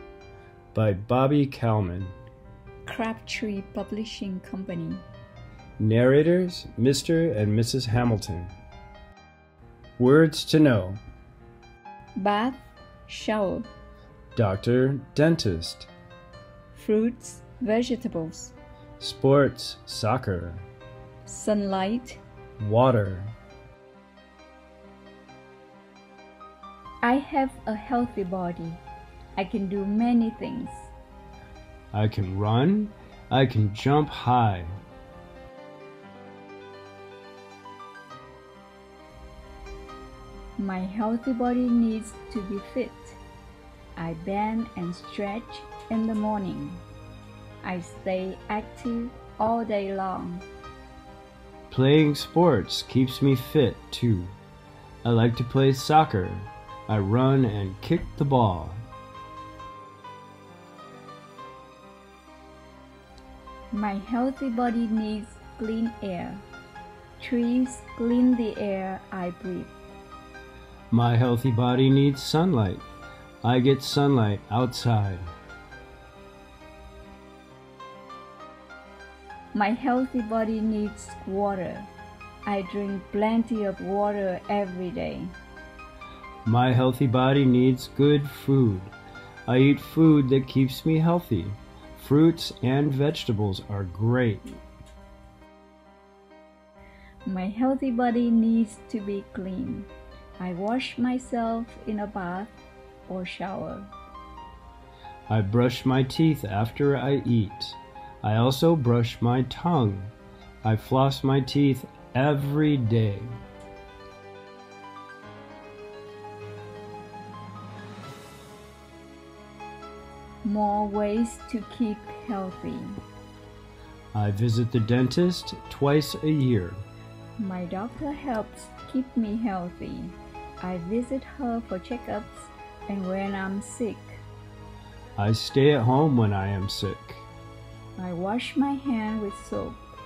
by Bobbie Kalman. Crabtree Publishing Company. Narrators Mr. and Mrs. Hamilton. Words to know Bath, shower, Doctor, dentist. fruits, vegetables, Sports, soccer. sunlight. Water. I have a healthy body. I can do many things. I can run. I can jump high. My healthy body needs to be fit. I bend and stretch in the morning. I stay active all day long. Playing sports keeps me fit too. I like to play soccer. I run and kick the ball. My healthy body needs clean air. Trees clean the air I breathe. My healthy body needs sunlight. I get sunlight outside. My healthy body needs water. I drink plenty of water every day. My healthy body needs good food. I eat food that keeps me healthy. Fruits and vegetables are great. My healthy body needs to be clean. I wash myself in a bath or shower. I brush my teeth after I eat. I also brush my tongue. I floss my teeth every day. More ways to keep healthy. I visit the dentist twice a year. My doctor helps keep me healthy. I visit her for checkups and when I'm sick. I stay at home when I am sick. I wash my hand with soap.